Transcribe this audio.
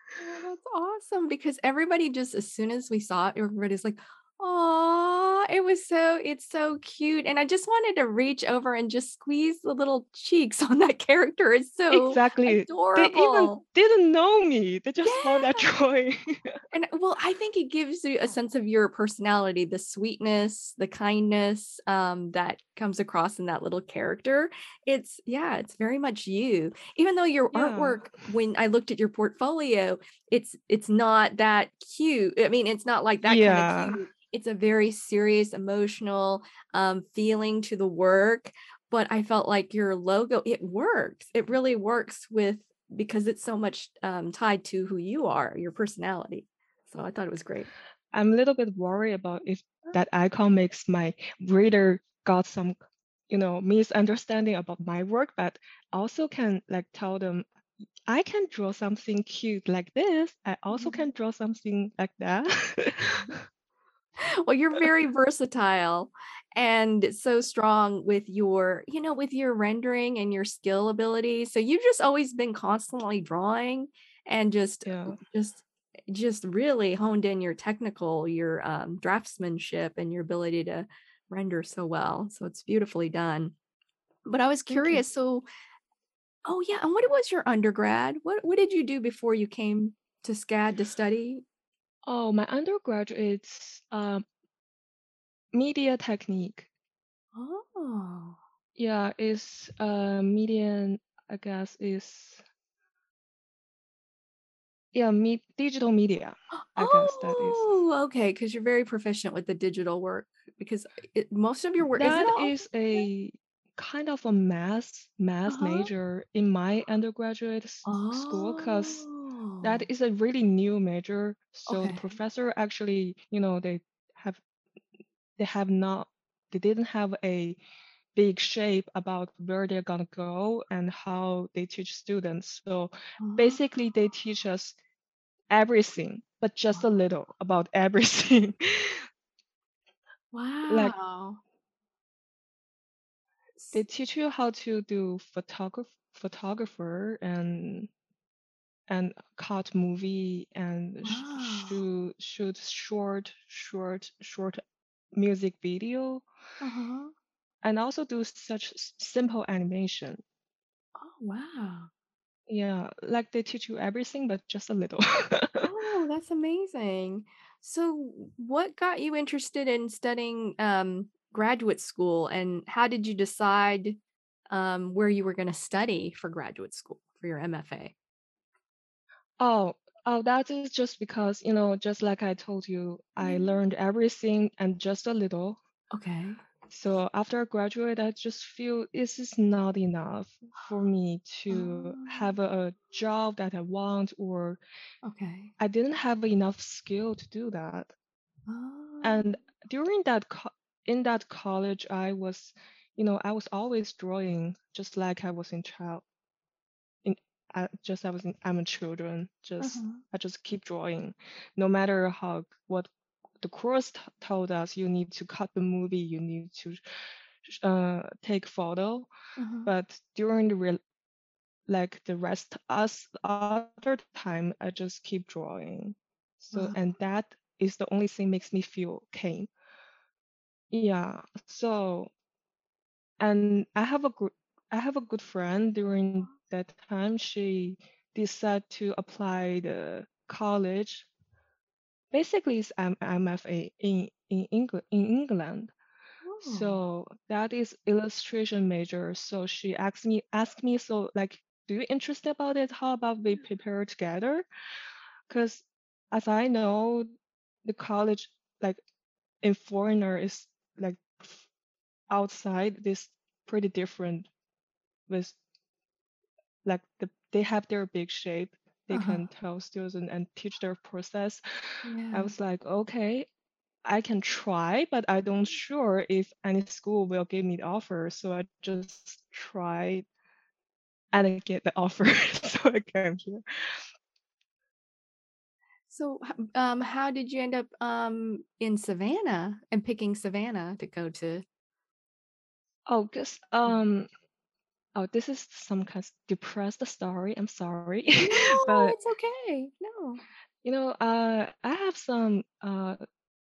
Oh, that's awesome because everybody just as soon as we saw it, everybody's like, "Aw," it was so it's so cute. And I just wanted to reach over and just squeeze the little cheeks on that character. It's so Exactly. They even adorable. didn't know me. They just saw that Yeah. drawing. And well, I think it gives you a sense of your personality, the sweetness, the kindness um, that comes across in that little character. It's, yeah, it's very much you. Even though your Yeah. artwork, when I looked at your portfolio, it's it's not that cute. I mean, it's not like that kind of Yeah. cute. It's a very serious, emotional um, feeling to the work. But I felt like your logo, it works. It really works with because it's so much um, tied to who you are, your personality. So I thought it was great. I'm a little bit worried about if that icon makes my reader got some, you know, misunderstanding about my work, but also can like tell them I can draw something cute like this. I also Mhm. can draw something like that. Well, you're very versatile and so strong with your, you know, with your rendering and your skill ability. So you've just always been constantly drawing and just Yeah. just just really honed in your technical, your um, draftsmanship and your ability to render so well. So it's beautifully done. But I was curious, so oh yeah, and what was your undergrad? What what did you do before you came to SCAD to study? Oh, my undergraduate's um, media technique. Oh. Yeah, is uh, median, I guess, is yeah, me digital media. I guess that is. Oh, okay, because you're very proficient with the digital work because it, most of your work is it all? is a kind of a math math Uh-huh. major in my undergraduate s- school because that Oh, is a really new major. So the professor actually, you know, they have they have not they didn't have a big shape about where they're gonna go and how they teach students. So basically they oh. teach us everything, but just a little about everything. wow. like they teach you how to do photograph photographer and and cut movie and sh- Wow. shoot shoot short short short music video Uh-huh. and also do such s- simple animation. Oh, wow. Yeah, like they teach you everything, but just a little. Oh, that's amazing. So, what got you interested in studying um, graduate school, and how did you decide um, where you were going to study for graduate school for your MFA? Oh, oh, that is just because, you know, just like I told you, I Yeah. learned everything and just a little. Okay. So after I graduate, I just feel this is not enough for me to Oh, have a, a job that I want, or okay. I didn't have enough skill to do that. Oh, And during that co- in that college, I was, you know, I was always drawing, just like I was in child, I, just I was I'm a children. Just uh-huh. I just keep drawing, no matter how what the course t- told us. You need to cut the movie. You need to uh, take photo. Uh-huh. But during the real like the rest us other time, I just keep drawing. So Wow. and that is the only thing makes me feel came. Yeah. So and I have a good I have a good friend during that time. She decided to apply the college. Basically, it's M- MFA in in England in England. Oh, So that is illustration major. So she asked me asked me so like, do you interested about it? How about we prepare together? Because as I know, the college like in foreigner is like outside this pretty different with like the they have their big shape they uh-huh. can tell students and teach their process. I was like okay i can try but i don't sure if any school will give me the offer. So i just tried and I get the offer. So i came here. So, um, how did you end up um in Savannah and picking Savannah to go to? oh because um oh this is some kind of depressed story i'm sorry No, but it's okay. No. you know uh i have some uh